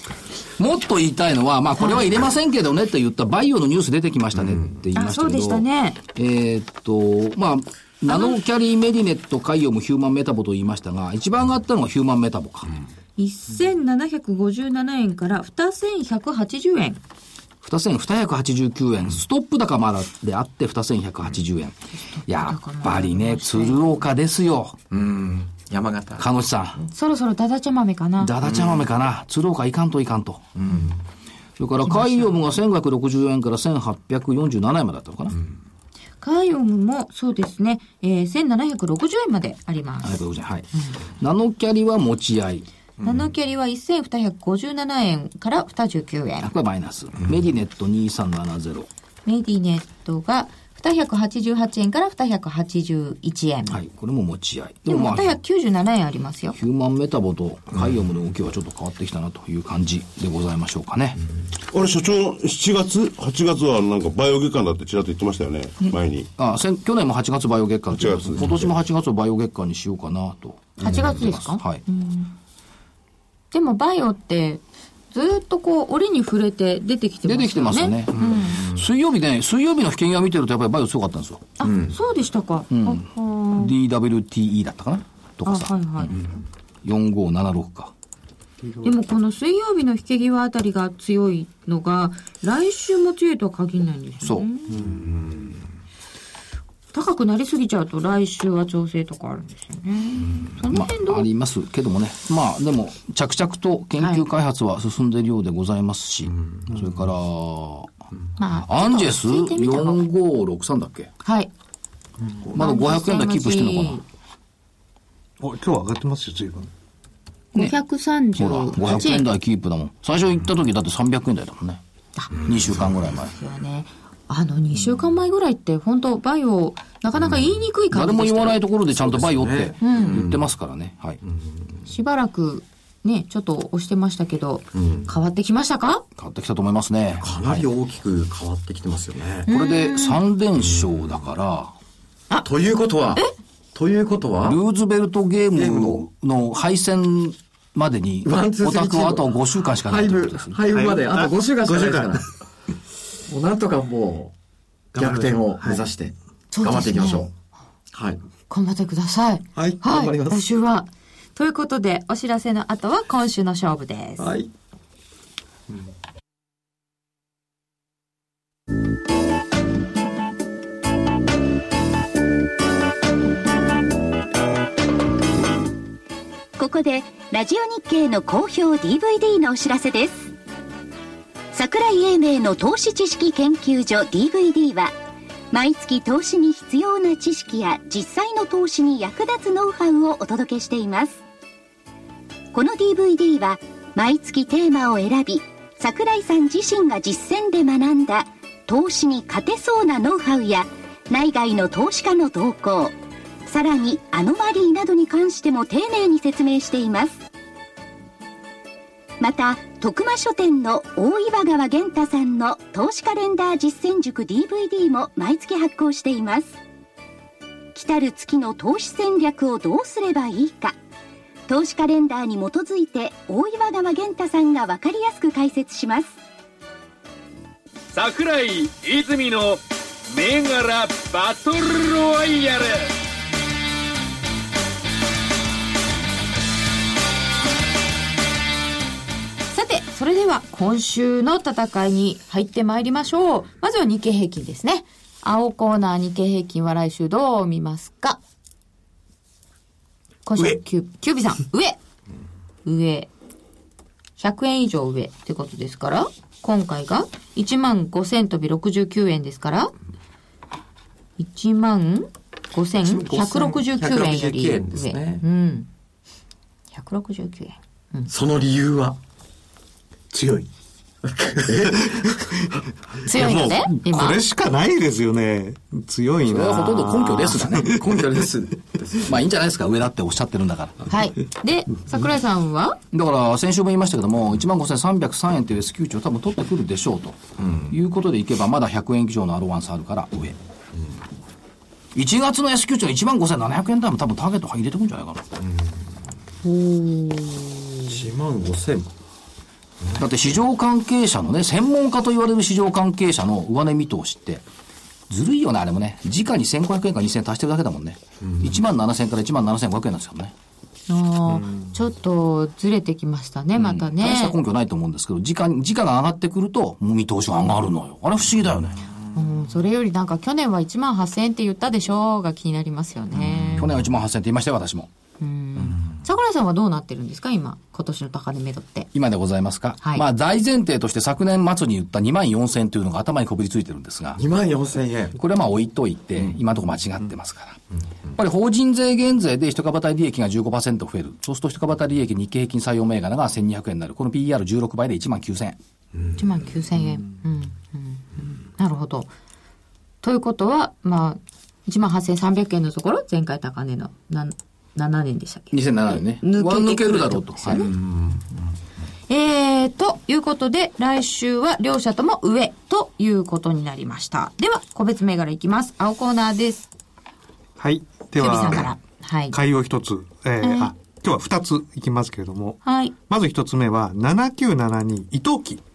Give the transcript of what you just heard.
もっと言いたいのは、まあこれは入れませんけどねって言ったバイオのニュース出てきましたねって言いまあ、したそけど。うでしたね。えーっと、まあ、ナノキャリーメディネット海洋もヒューマンメタボと言いましたが、一番上がったのはヒューマンメタボか。 1757円から2180円。 2289円、ストップ高まだであって2180円。やっぱりね、鶴岡ですよ。うん。山形。鹿野さん。そろそろダダ茶豆かな。だだ茶豆かな。鶴岡いかんといかんと。それから、海洋部が1560円から1847円までだったのかな。カーヨムもそうですね、えー、1760円までありまありがすと。うございます。はい。ナノキャリは持ち合い。ナノキャリは1257円から29円。これはマイナス。メディネット2370。メディネットが288円から281円。はい。これも持ち合い。でもまあ297円ありますよ。ヒューマンメタボとカイオムの動きはちょっと変わってきたなという感じでございましょうかね。あれ、所長、7月、8月はなんかバイオ月間だってちらっと言ってましたよね。前に。あ先去年も8月バイオ月間ということ8月でです今年も8月をバイオ月間にしようかなと8月ですかはい、でもバイオって、ずーっとこう、折に触れて出てきて出ますよね。てきてますよね。、水曜日ね水曜日の引け際見てるとやっぱりバイオ強かったんですよ、あ、そうでしたか。あはー DWTE だったかなとあかさ、はいはい。 4576かでもこの水曜日の引け際あたりが強いのが来週も強いとは限らないんですそよう、ね高くなりすぎちゃうと来週は調整とかあるんですよねそのま辺どあ、う、ありますけどもね、まあでも、着々と研究開発は進んでいるようでございますし、それから、まあアンジェスちょっと聞いてみた方が4563だっけ、はいまだ500円台キープしてるのかな。お今日は上がってますよ、随分。ねほら、 538 500円円だ台キープだもん。最初行った時だって300円台だもんね。2週間ぐらい前。よねあの2週間前ぐらいって本当バイオなかなか言いにくい感誰じもでし言たわよないところでちゃんとバイオって言ってますからね。はい。しばらくねちょっと押してましたけど、変わってきましたか変わってきたと思いますね。かなり大きく変わってきてますよね。これで3連勝だかということは、ということら、はル、ーズベルトゲーゲームムのの敗戦までに、ワンツーオスリータクはあと5週間しかないってことですね。配布まであと5週間しかないですから。 5もうなんとかもう、逆転を目指して、そうですね頑張っていきましょう。はい。頑張ってください。はい頑張ります来週は。ということで、お知らせの後は今週の勝負です。はい。ここでラジオ日経の好評 DVD のお知らせです桜井英明の投資知識研究所 DVD は毎月投資に必要な知識や実際の投資に役立つノウハウをお届けしていますこの DVD は毎月テーマを選び桜井さん自身が実践で学んだ投資に勝てそうなノウハウや内外の投資家の動向さらにアノマリーなどに関しても丁寧に説明していますまた徳間書店の大岩川源太さんの投資カレンダー実践塾 DVD も毎月発行しています来たる月の投資戦略をどうすればいいか投資カレンダーに基づいて大岩川源太さんが分かりやすく解説します桜井泉の銘柄バトルロワイヤルさて、それでは今週の戦いに入ってまいりましょう。まずは日経平均ですね。青コーナー日経平均は来週どう見ますか今週、キュキュービさん、上上。100円以上上ってことですから、今回が1万5000飛び69円ですから、1万5169円より上。 169円ですねうん。169円。その理由は強い。強いので、今。これしかないですよね。強いそれな。はほとんど根拠ですがね。 根拠です。 まあいいんじゃないですか、上だっておっしゃってるんだから。はい。で、桜井さんはだから先週も言いましたけども、1万5303円という S q 値を多分取ってくるでしょうと、いうことでいけば、まだ100円以上のアロワンスあるから上。1月の S q 値の1万5700円台も多分ターゲット入れてくんじゃないかな。 1万5千。だって市場関係者のね、専門家と言われる市場関係者の上値見通しって、ずるいよね、あれもね。時価に1500円か2000円足してるだけだもんね。1万7000から1万7500円なんですよね。あーちょっとずれてきましたね、またね。大した根拠ないと思うんですけど、時価に、時価が上がってくると、もう見通しが上がるのよ。あれ不思議だよね。うん、それよりなんか去年は1万8000円って言ったでしょうが気になりますよね。去年は1万8000って言いましたよ、私も。桜井さんはどうなってるんですか、今。今年の高値目処って。今でございますか。はいまあ、大前提として昨年末に言った2万4000というのが頭にこびりついてるんですが、 2万4千円。これはまあ置いといて、今のところ間違ってますから。やっぱり法人税減税で一株当たり利益が15%増える。そうすると一株当たり利益日経平均採用銘柄が1200円になる。この PR16 倍で1万9000円。 1万9000円。うん、うん、うん。なるほど。ということは、まあ、1万8300円のところ、前回高値のな7年でしたっけ2007年ね。上抜けるだろうと。はいえー、ということで、来週は両者とも上ということになりました。では、個別銘柄いきます。青コーナーです。はい。キでュービさんかはら、。はい。買いを一つ。えーあ、今日は二ついきますけれども。はい。まず一つ目は、7972、伊藤記。